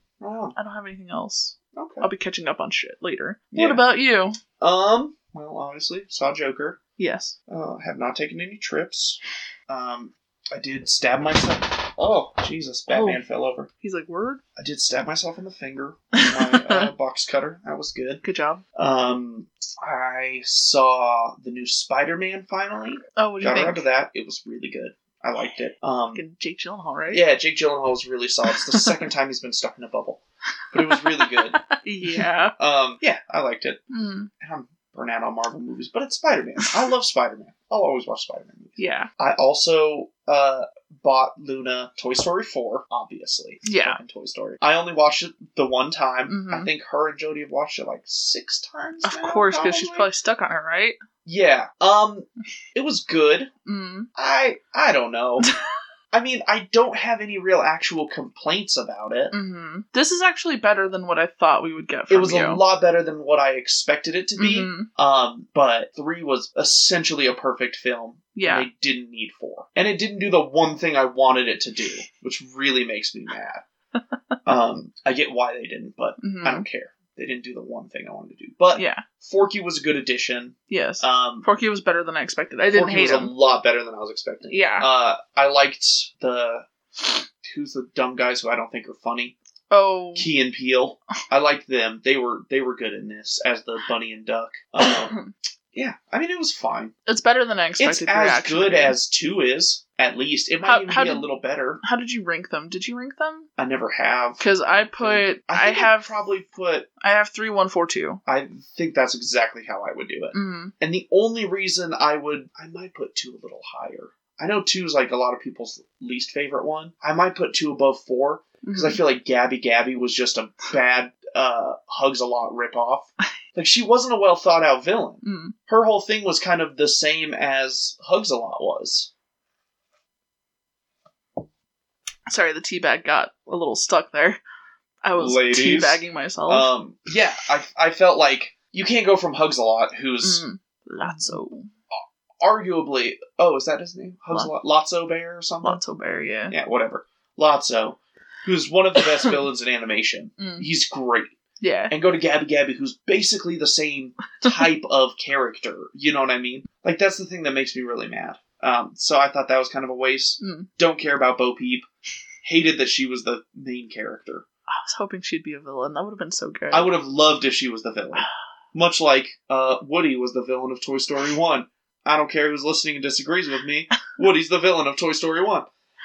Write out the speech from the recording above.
Oh, I don't have anything else. okay. I'll be catching up on shit later. What Yeah. about you? Um. Well, obviously, saw Joker. Yes. Uh, have not taken any trips. Um, I did stab myself. Oh, Jesus! Batman fell over. He's like, word? I did stab myself in the finger. With my uh, box cutter. That was good. Good job. Um, I saw the new Spider-Man finally. Oh, what do you Got around think? to that. It was really good. I liked it. Um, Fucking Jake Gyllenhaal, right? yeah, Jake Gyllenhaal was really solid. It's the second time he's been stuck in a bubble, but it was really good. yeah. Um, yeah, I liked it. Mm, And I'm burnt out on Marvel movies, but it's Spider-Man. I love Spider-Man. I'll always watch Spider-Man movies. yeah. I also uh, bought Luna Toy Story 4, obviously. Yeah. Fucking Toy Story. I only watched it the one time. Mhm. I think her and Jody have watched it like six times. Of now, course, because she's probably stuck on her, right? Yeah. Um it was good. Mm. I I don't know. I mean, I don't have any real actual complaints about it. hmm This is actually better than what I thought we would get from It was you. a lot better than what I expected it to be. Mhm. Um, but three was essentially a perfect film. Yeah. and I didn't need four. And it didn't do the one thing I wanted it to do, which really makes me mad. um, I get why they didn't, but Mhm. I don't care. They didn't do the one thing I wanted to do. But Yeah. Forky was a good addition. Yes. Um, Forky was better than I expected. I didn't Forky hate was a him. lot better than I was expecting. Yeah. Uh, I liked the who's the dumb guys who I don't think are funny. oh. Key and Peel. I liked them. They were they were good in this as the bunny and duck. Um, yeah, I mean it was fine. it's better than I it's expected. your as reaction good to me. as two is at least it might How- even how be a did- little better How did you rank them? Did you rank them? i never have Because I put I, think I have probably put I have three one four two. i think that's exactly how i would do it Mm. and the only reason i would i might put two a little higher i know two's like a lot of people's least favorite one i might put two above four because I feel like Gabby Gabby was just a bad uh, hugs a lot ripoff. Like she wasn't a well thought out villain. Mm. Her whole thing was kind of the same as hugs a lot was. Sorry, the tea bag got a little stuck there. I was Ladies. tea bagging myself. Um, yeah, I I felt like you can't go from hugs a lot, who's Mm. Lotso, Mm-hmm. arguably oh is that his name hugs a lot Lotso Bear or something? Lotso Bear, yeah. Yeah, whatever. Lotso, who's one of the best villains in animation. Mm. He's great. Yeah. and go to Gabby Gabby, who's basically the same type of character. You know what I mean? Like that's the thing that makes me really mad. Um, so I thought that was kind of a waste. Mm. Don't care about Bo Peep. Hated that she was the main character. I was hoping she'd be a villain. That would have been so good. I would have loved if she was the villain, much like uh, Woody was the villain of Toy Story One. I don't care who's listening and disagrees with me. Woody's the villain of Toy Story One.